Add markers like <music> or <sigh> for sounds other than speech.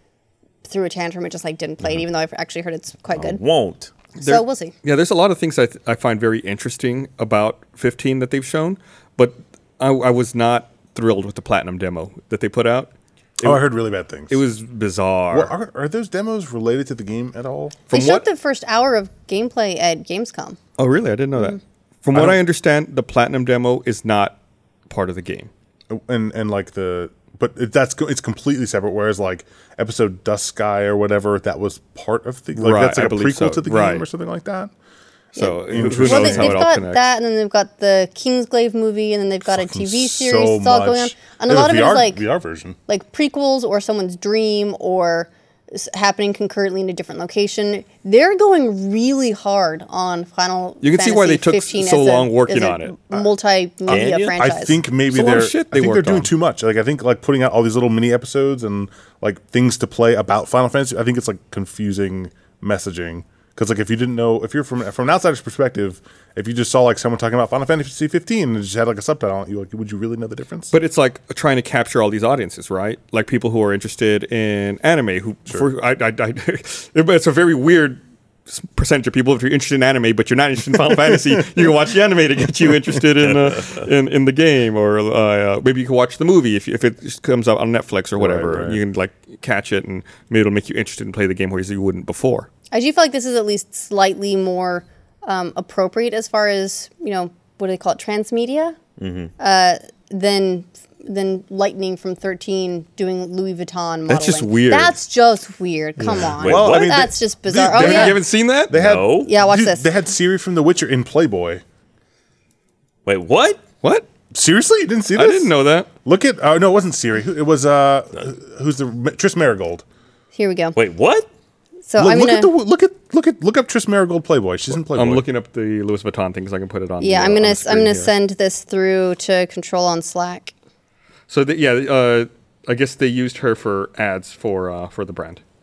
threw a tantrum and just like didn't Mm-hmm. play it, even though I've actually heard it's Uh, quite good. Won't. So we'll see. Yeah, there's a lot of things I, th- I find very interesting about 15 that they've shown. But I, I was not thrilled with the Platinum demo that they put out. oh, I heard really bad things. It was bizarre. Well, are, are those demos related to the game at all? They From showed what- the first hour of gameplay at Gamescom. Oh, really? I didn't know that. From what I understand, the Platinum demo is not part of the game. and and like the but it, that's co- it's completely separate. Whereas like episode Dust Sky or whatever that was part of the like Right, that's I like a believe prequel so. to the Right. game or something like that. So who- who knows Well, they, how they've it all got connects. that, and then they've got the Kingsglaive movie, and then they've got a TV series. So it's all going on, much. and a There's lot of it VR is like VR version. like prequels or someone's dream or s- happening concurrently in a different location. They're going really hard on Final. You can see why they Fantasy took s- 15 so as a- long working as a on it. Multimedia Daniel? I I franchise. think maybe It's a lot they're of shit I they think they're worked doing on. too much. Like I think like putting out all these little mini episodes and like things to play about Final Fantasy. I think it's like confusing messaging because like if you didn't know if you're from from an outsider's perspective, if you just saw like someone talking about Final Fantasy 15 and it just had like a subtitle, on it, you like would you really know the difference? But it's like trying to capture all these audiences, right? Like people who are interested in anime. Who for, I, <laughs> I, I, but it's a very weird s- percentage of people. If you're interested in anime, but you're not interested in <laughs> Final Fantasy, you can watch the anime to get you interested in uh, in, in the game, or uh, uh, maybe you can watch the movie if, you- if it just comes out on Netflix or whatever. right. You can like catch it, and maybe it'll make you interested in play the game, whereas you wouldn't before. I do feel like this is at least slightly more um, appropriate as far as you know what do they call it transmedia mm-hmm. uh, than than Lightning from Thirteen doing Louis Vuitton modeling. That's just weird. That's just weird. Come on, Wait, Well, I what? mean, that's they- just bizarre. they- oh they- You yeah, haven't seen that? they had No. Yeah, watch this. They had Siri from The Witcher in Playboy. Wait, what? what? Seriously, you didn't see I this? didn't know that. Look at oh no, it wasn't Siri. Who- It was uh, who's the Tris Marigold. here we go. Wait, what? so Look, I'm look gonna at the look at look at look up Tris Marigold Playboy. She's in Playboy. I'm looking up the Louis Vuitton things. I can put it on. Yeah, the, I'm uh, gonna on the s- I'm screen gonna here. send this through to control on Slack. So the, yeah, uh, I guess they used her for ads for uh, for the brand.